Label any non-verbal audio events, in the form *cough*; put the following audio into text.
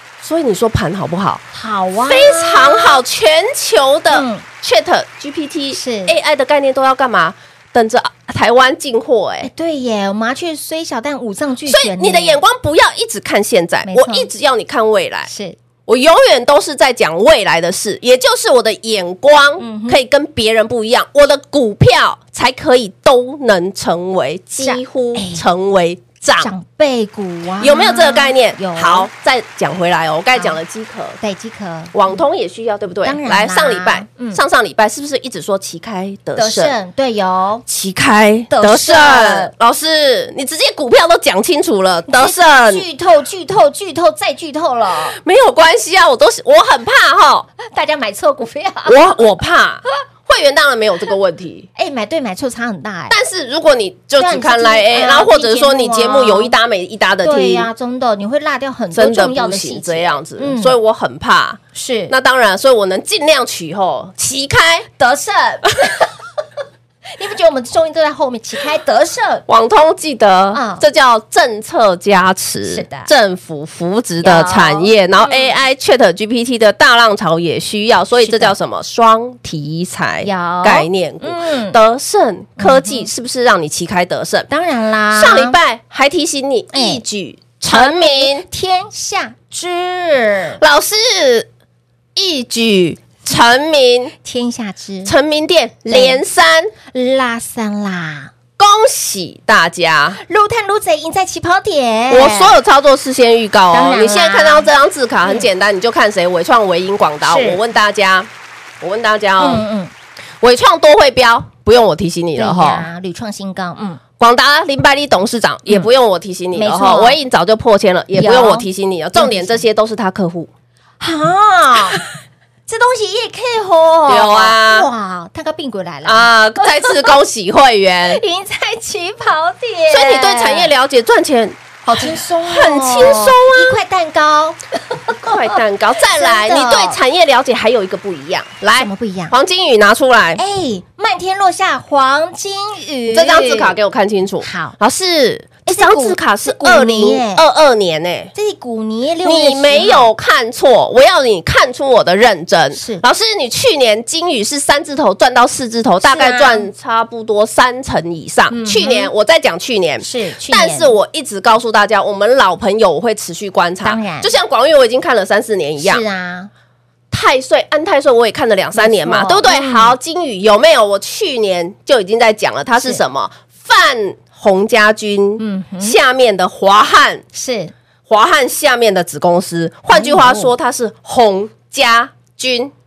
所以你说盘好不好？好啊，非常好，全球的嗯 Chat GPT 是 AI 的概念都要干嘛？等着台湾进货哎哎，。对耶，麻雀虽小，但五脏俱所以全呢。你的眼光不要一直看现在没，错我一直要你看未来。是我永远都是在讲未来的事，也就是我的眼嗯光哼可以跟别人不一样，我的股票才可以都能成为几乎哎成为涨。长辈股啊，有没有这个概念？有。好，，再讲回来哦，我刚才讲了机壳。对，即可网通也需要，对不对？当然来啦上礼拜、嗯上上礼拜是不是一直说旗开得得胜？胜，对，有旗开得得胜胜，老师，你直接股票都讲清楚了，得胜剧透，剧透，剧透，再剧透了， *laughs* 没有关系啊，我都是我很怕哈， *laughs* 大家买错股票，我我怕会会员当然没有这个问题。哎，买对买错差很大哎。但是如果你就对啊只你看就来听 A，啊然后或者是说听你节节目啊目有一搭没一搭的对听呀、，真的你会落掉很多真的重要不的细行节。这样子嗯，所以我很怕。是那当然，所以我能尽量取后旗开。得胜， *laughs* 你不觉得我们终于都在后面旗开得胜？网通记得，嗯这叫政策加持，是的嗯政府扶植的产业，然后 AI、Chat GPT 的大浪潮也需要，所以是的这叫什么双题材有概念股，嗯德胜科技是不是让你旗开得胜？当然啦，上礼拜还提醒你哎一举成名，天下知，老师一举成名，天下知，成名店连三，拉三啦，恭喜大家！撸探撸贼赢在起跑点。我所有操作事先预告哎当然哦啦，你现在看到这张字卡很简单，你就看谁伟创、伟英、广达。是我问大家，我问大家哦，嗯嗯，伟创多会标，不用我提醒你对了哈。呀，屡创新高，嗯，广达林百里董事长也不用我提醒你了没哈，错伟影早就破千了，也不用有我提醒你了。重点这些都是他客户， *laughs* 好，这东西也可以吼，有啊哇，他个病鬼来了， *laughs* 啊！再次恭喜 *laughs* 会 *laughs* 员，赢在起跑点，所以你对产业了解，赚钱好轻松哦，很轻松啊一块蛋糕，快蛋糕。再来，真你的对产业了解还有一个不一样，来怎么不一样？黄金雨拿出来。哎，漫天落下黄金雨，这张字卡给我看清楚。好老师，这是张股字卡是是股二民零耶二二年诶、这是古年六月你没10号有看错，我要你看出我的认真。是老师，你去年金宇是三字头赚到四字头，大啊概赚差不多三成以上。嗯去年我在讲去年是去年但是我一直告诉大家，我们老朋友我会持续观察。当然就像广运我已经看了三四年一样是，啊，太岁安太岁我也看了两三年嘛，没错对不对？好，金宇有没有？我去年就已经在讲了，它是什么？范洪家军，嗯嗯，下面的华汉，是华汉下面的子公司，换句话哦说，它是洪家军。